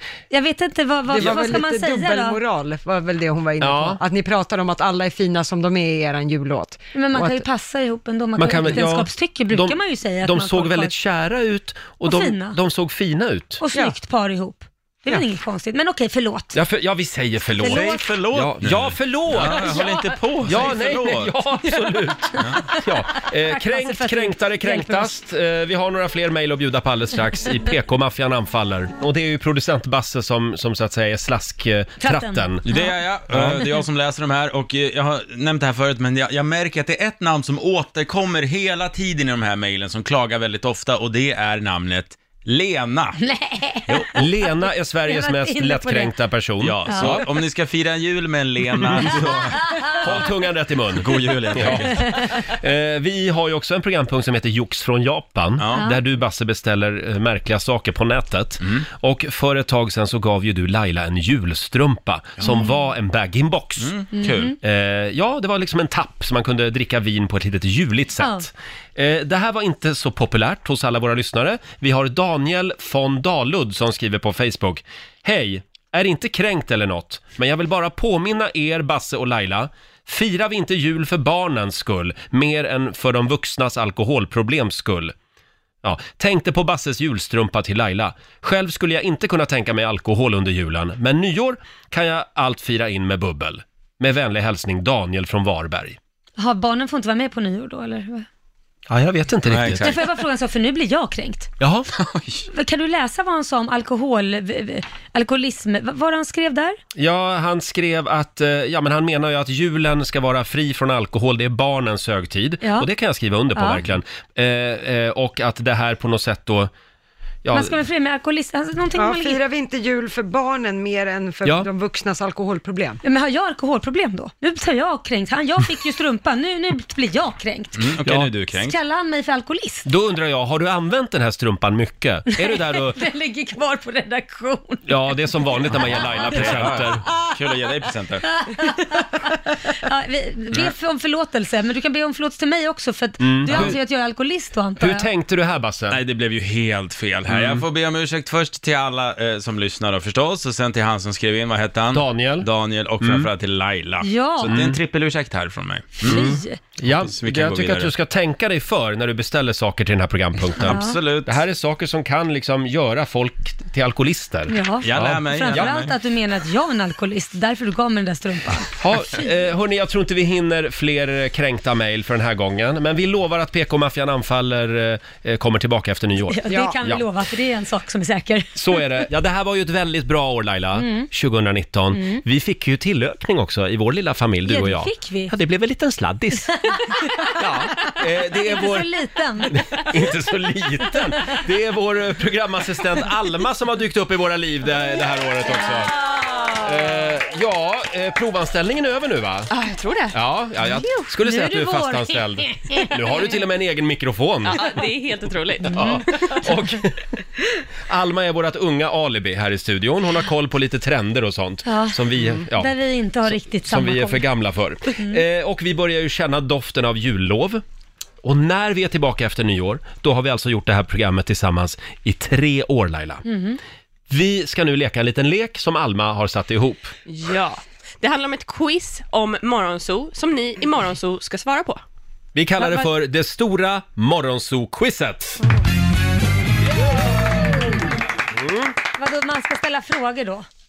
Jag vet inte, vad, vad, det var vad väl ska man lite säga då? dubbelmoral, var väl det hon var inne Ja. på. Att ni pratade om att alla är fina som de är i eran jullåt. Men man Och kan ju att- passa ihop ändå. Man, Man kan kan ju väl- ja, äktenskapstycke brukar de- man ju säga. att de man såg kan- väldigt kära ut och, Och de, fina. de såg fina ut. Och snyggt par ihop. Det är väl inget konstigt. Men okej, förlåt. Ja, för, ja, vi säger förlåt. Förlåt. Säg förlåt ja, ja, förlåt! Ja, håll inte på, Ja, säg nej, nej, förlåt. ja absolut. Ja. Eh, Tack, Lasse, för kränkt, att du kränktare, hjälper kränktast. Eh, vi har några fler mejl att bjuda på alldeles strax i PK-maffian anfaller. Och det är ju producent Basse som, som så att säga är slasktratten. Det är jag. Eh, Det är jag som läser de här och eh, jag har nämnt det här förut men jag, jag märker att det är ett namn som återkommer hela tiden i de här mejlen som klagar väldigt ofta och det är namnet Lena. Lena är Sveriges Jag var mest inne på det. lättkränkta person. Ja, så om ni ska fira en jul med en Lena så... Håll tungan rätt i mun. God jul helt enkelt. Eh, vi har ju också en programpunkt som heter Jox från Japan, Ja. Mm. där du Basse beställer eh, märkliga saker på nätet. Och för ett tag sedan så gav ju du Laila en julstrumpa som var en bag-in-box. Mm. Kul. Eh, ja, det var liksom en tapp som man kunde dricka vin på ett litet juligt sätt. Eh, det här var inte så populärt hos alla våra lyssnare. Vi har Daniel von Dalud som skriver på Facebook. Hej! Är inte kränkt eller något, men jag vill bara påminna er, Basse och Laila. Firar vi inte jul för barnens skull, mer än för de vuxnas alkoholproblems skull? Ja, tänkte på Basses julstrumpa till Laila. Själv skulle jag inte kunna tänka mig alkohol under julen, men nyår kan jag allt fira in med bubbel. Med vänlig hälsning Daniel från Varberg. Jaha, barnen får inte vara med på nyår då eller? Ja, jag vet inte riktigt. Därför jag bara fråga en sak, för nu blir jag kränkt. Jaha. Kan du läsa vad han sa om alkohol, v- v- alkoholism, vad var det han skrev där? Ja, han skrev att, eh, ja men han menar ju att julen ska vara fri från alkohol, det är barnens högtid. Ja. Och det kan jag skriva under på Ja. verkligen. Eh, eh, och att det här på något sätt då, ja, Man ska väl fria med alkoholism, alltså, någonting Ja, om allergi. firar vi inte jul för barnen mer än för Ja. de vuxnas alkoholproblem? Ja, Men har jag alkoholproblem då? Nu blir jag kränkt. Han, jag fick ju strumpan, nu, nu blir jag kränkt. Mm, okej, nu är du kränkt. Kallar han mig för alkoholist? då undrar jag, har du använt den här strumpan mycket? Är du där och Den ligger kvar på redaktion. Ja, det är som vanligt när man ger Laila presenter. Kul att ge dig presenter. ja, vi, be om förlåtelse, men du kan be om förlåtelse till mig också för att Mm. du anser ju att jag är alkoholist då antar Hur jag. tänkte du här Basse? Nej, det blev ju helt fel här. Mm. Jag får be om ursäkt först till alla eh, som lyssnar då förstås och sen till han som skrev in, vad hette han? Daniel. Daniel och framförallt till Laila. Ja. Så det är Mm. en trippelursäkt här från mig. Fy. Ja, Mm. Hoppas vi kan jag gå tycker att vidare. du ska tänka dig för när du beställer saker till den här programpunkten. Ja. Absolut. Det här är saker som kan liksom göra folk till alkoholister. Ja, framförallt att du menar att jag är en alkoholist, därför du gav mig den där strumpan. Ha, eh, hörni, jag tror inte vi hinner fler eh, kränkta mejl för den här gången, men vi lovar att PK-maffian anfaller eh, kommer tillbaka efter nyår. Ja, det kan Ja. vi lova, för det är en sak som är säker. Så är det. Ja, det här var ju ett väldigt bra år Laila, Mm. 2019. Mm. Vi fick ju tillökning också i vår lilla familj, du Ja, och det jag. fick vi. Ja, det blev en liten sladdis. det är Inte vår- så liten. Inte så liten. Det är vår eh, programassistent Alma som har dykt upp i våra liv det, det här året också. Eh, ja, eh, provanställningen är över nu va? Ja, jag tror det. Ja, ja jag Jo, skulle nu säga är att du du är vår. fastanställd. Nu har du till och med en egen mikrofon. Ja, det är helt otroligt. Ja. Och Alma är vårt unga alibi här i studion. Hon har koll på lite trender och sånt Ja. som Mm. vi, ja, Där vi inte har riktigt som samma vi är för koll. gamla för. Mm. Eh, och vi börjar ju känna doften av jullov. Och när vi är tillbaka efter nyår, då har vi alltså gjort det här programmet tillsammans i tre år Laila. Mhm. Vi ska nu leka en liten lek som Alma har satt ihop. Ja. Det handlar om ett quiz om morgonso som ni i morgonso ska svara på. Vi kallar det Vad- vad- för Det stora morgonzoo-quizet. Vadå, man ska ställa frågor då?